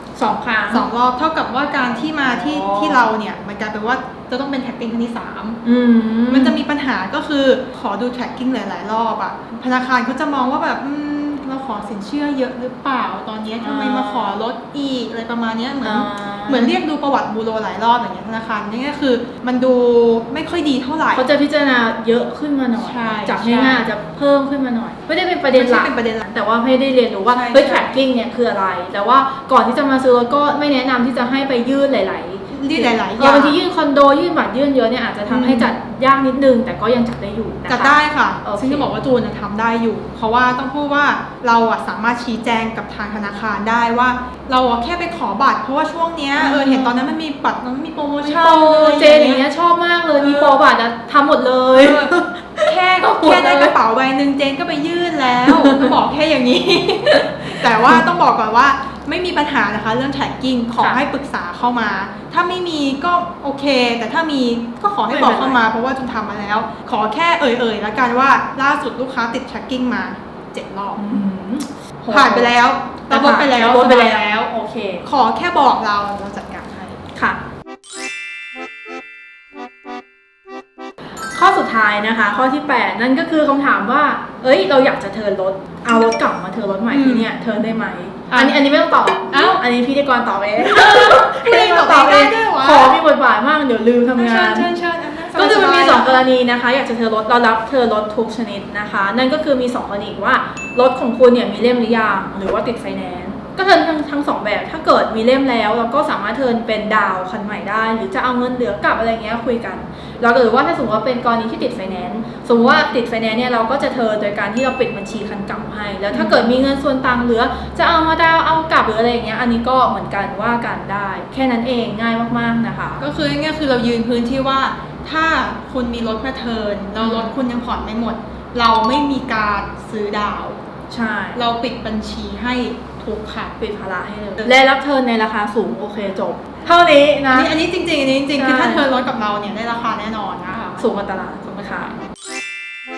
สองครั้งสองรอบเท่ากับว่าการที่มาที่อ๋อ ที่เราเนี่ย มันกลายเป็นว่าจะต้องเป็น tracking ครั้งที่สามอืม มันจะมีปัญหาก็คือขอดู tracking หลาย ๆ รอบอะธนาคารเขาจะมองว่าแบบอืมเราขอสินเชื่อเยอะหรือเปล่าตอนนี้ทำไมมาขอลดอีกอะไรประมาณเนี้ยเหมือน อ่า เหมือนเรียกดูประวัติบูโรหลายรอบอย่างเงี้ยธนาคารนี่ก็คือ มันดูไม่ค่อยดีเท่าไหร่เขาจะพิจารณาเยอะขึ้นมาหน่อยใช่จากใช่ง่ายๆอาจจะเพิ่มขึ้นมาหน่อย ไม่ได้เป็นประเด็นหลักไม่ใช่เป็นประเด็นหลักแต่ว่าให้ได้เรียนรู้ว่าใช่เฮ้ยใช่ tracking เนี่ยคืออะไร แต่ว่าก่อนที่จะมาซื้อรถก็ไม่แนะนำที่จะให้ไปยื่นหลาย ๆยื่นหลายๆเออบางทียื่นคอนโดยื่นบัตรยื่นเยอะเนี่ยอาจจะทำให้จัดยากนิดนึง แต่ก็ยังจัดได้อยู่นะคะจัดได้ค่ะโอเคซึ่งจะบอกว่าจูนนะทำได้อยู่ เพราะว่าต้องพูดว่าเราอะสามารถชี้แจงกับทางธนาคารได้ว่า เราอะแค่ไปขอบัตรเพราะว่าช่วงเนี้ยเออเห็นตอนนั้นมันมีบัตรมันมีโปรโมมีชั่นโปรอะไรเจนอย่างเงี้ยชอบมากเลยมีโปรบัตรอะทำหมดเลยเออแค่แค่ได้กระเป๋าใบหนึ่งเจนก็ไปยื่นแล้วก็บอกแค่อย่างนี้ แต่ว่าต้องบอกก่อนว่า ไม่มีปัญหานะคะเรื่อง tracking ขอค่ะให้ปรึกษาเข้ามา ถ้าไม่มีก็โอเค แต่ถ้ามีก็ขอให้ไม่บเป็นไรอกเข้ามา เพราะว่าจุนทำมาแล้ว ขอแค่เอ่ยๆแล้วกันว่าล่าสุดลูกค้าติด tracking มาเจ็ดรอบอืมผ่านไปแล้วรับรถไปแล้วรับรถไปสบายแล้ว โอเค ขอแค่บอกเราเราจัดการให้ ค่ะ ข้อสุดท้ายนะคะ ข้อที่ 8 นั่นก็คือคำถามว่า เอ้ย เราอยากจะเทิร์นรถ เอารถกลับมาเทิร์นรถใหม่อืม ที่เนี่ย เทิร์นได้ไหม อะอันนี้อันนี้ไม่ต้องตอบเอ้าอันนี้พิธีกรตอบเองพิธีกรตอบเองด้วยวะขอมีบทบาทมากเดี๋ยวลืมทำงานเชิญเชิญเชิญนนั้นก็คือมันมีบายๆสองกรณีนะคะ อยากจะเทอรถเรารับเทอรถทุกชนิดนะคะ นั่นก็คือมีสองกรณีว่ารถของคุณเนี่ยมีเล่มหรือยังหรือว่าติดไฟแนนซ์ก็เทิร์นทั้งทั้งสองแบบ ถ้าเกิดมีเล่มแล้ว เราก็สามารถเทิร์นเป็นดาวน์คันใหม่ได้ หรือจะเอาเงินเหลือกลับอะไรเงี้ยคุยกันแล้วก็หรือว่าถ้าสมมติว่าเป็นกรณีที่ติดไฟแนนซ์ สมมติว่าติดไฟแนนซ์เนี่ยเราก็จะเทิร์นโดยการที่เราปิดบัญชีคันเก่าให้ แล้วถ้าเกิดมีเงินส่วนต่างเหลือ จะเอามาดาวน์เอากลับหรืออะไรอย่างเงี้ยอันนี้ก็เหมือนกันว่ากันได้ แค่นั้นเองง่ายมากๆนะคะ ก็คือง่ายๆคือเรายืนพื้นที่ว่า ถ้าคุณมีรถมาเทิร์นแล้วรถคุณยังผ่อนไม่หมด เราไม่มีการซื้อดาวน์ใช่เราปิดบัญชีให้ทุกค่ะปิดภาระให้เลยและรับเทิร์นในราคาสูงโอเคจบ เท่านี้อันนะนี้อันนี้จริงๆอันนี้จริงๆใช่คือถ้าเทิร์นรถกับเราเนี่ยได้ราคาแน่นอนนะคะสูงกว่าตลาดสูงกว่าขาย